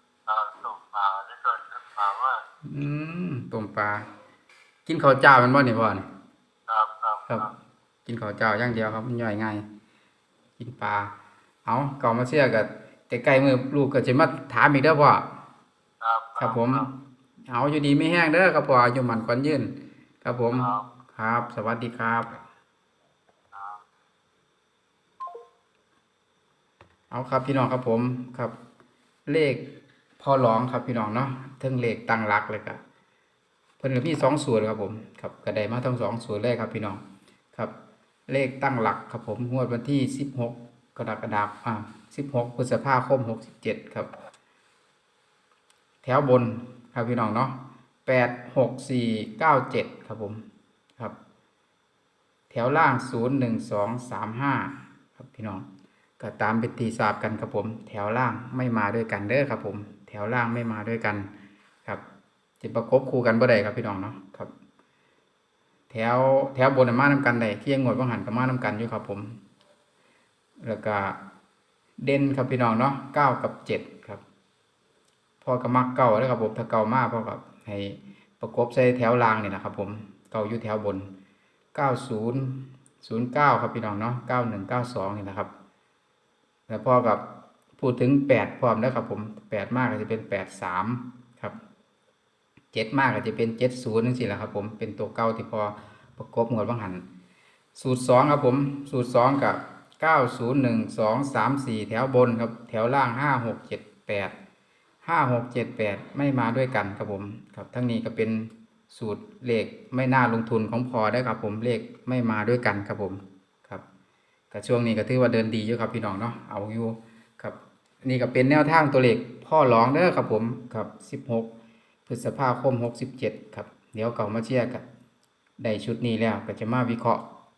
อ่าต้มปลาที่เกิดขึ้นมาว่าอืมต้มปลา กินข้าวเจ้าแมันบ่นี่พ่อนี่ครับครับครับกินข้าวเจ้าอย่างเดียวครับ มันย่อยง่าย กินปลา เอาเก่ามาเสียก็แต่ใกล้มือลูกก็สิมาถามอีกเด้อพ่อ ครับครับผม เอาอยู่ดีไม่แห้งเด้อครับพ่ออยู่หมันควันยืน ครับผม ครับครับสวัสดีครับ เอาครับพี่น้องครับผมครับ เลขพอร้องครับพี่น้องเนาะทั้งเลขตั้งรักเลยครับเพิ่นก็มีสองส่วนครับผมครับก็ไดมาทั้งสองส่วนเลยครับพี่น้องครับ เลขตั้งหลักครับผมงวดวันที่สิบหกกรกฎาคมอ่าสิบหกพฤษภาคมหกสิบเจ็ดครับ แถวบนครับพี่น้องเนาะแปดหกสี่เก้าเจ็ดครับผมครับ แถวล่างศูนย์หนึ่งสองสามห้าครับพี่น้อง ก็ตามเป็นตีสาบกันครับผม แถวล่างไม่มาด้วยกันเด้อครับผม แถวล่างไม่มาด้วยกันครับจะประกบคู่กันบ่ได้ครับพี่น้องเนาะครับ แถวแถวบนมานํกันได้เที่ยงงวดบ่าหันก็มานํกันอยู่ครับผม แล้วก็เด่นครับพี่น้องเนาะเก้ากับเจ็ดครับพอก็มักเก่าแล้วครับผมถ้าเก่ามากพอกับให้ประกบใส่แถวล่างนี่นะครับผมเก่าอยู่แถวบนเก้าศูนย์ศูนย์เก้าครับพี่น้องเนาะเก้าหนึ่งเก้าสองนี่นะครับ แล้วพอกับพูดถึงแปดพร้อมแล้วครับผมแปดมากก็จะเป็นแปดสามครับเจ็ดมากก็จะเป็นเจ็ดศูนย์นั่นสิแหละครับผมเป็นตัวเก้าที่พอประกบหมวดบางหัน สูตรสองครับผมสูตรสองกับเก้าศูนย์หนึ่งสองสามสี่แถวบนครับแถวล่างห้าหกเจ็ดแปดห้าหกเจ็ดแปดไม่มาด้วยกันครับผมครับทั้งนี้ก็เป็นสูตรเลขไม่น่าลงทุนของพอได้ครับผมเลขไม่มาด้วยกันครับผม แต่ช่วงนี้ก็ถือว่าเดินดีอยู่ครับพี่น้องเนาะเอาอยู่ครับนี่ก็เป็นแนวทางตัวเลขพ่อร้องเด้อครับผมครับสิบหกพฤษภาคมหกสิบเจ็ดครับเดี๋ยวเก่ามาเชียร์กันได้ชุดนี้แล้วก็จะมาวิเคราะห์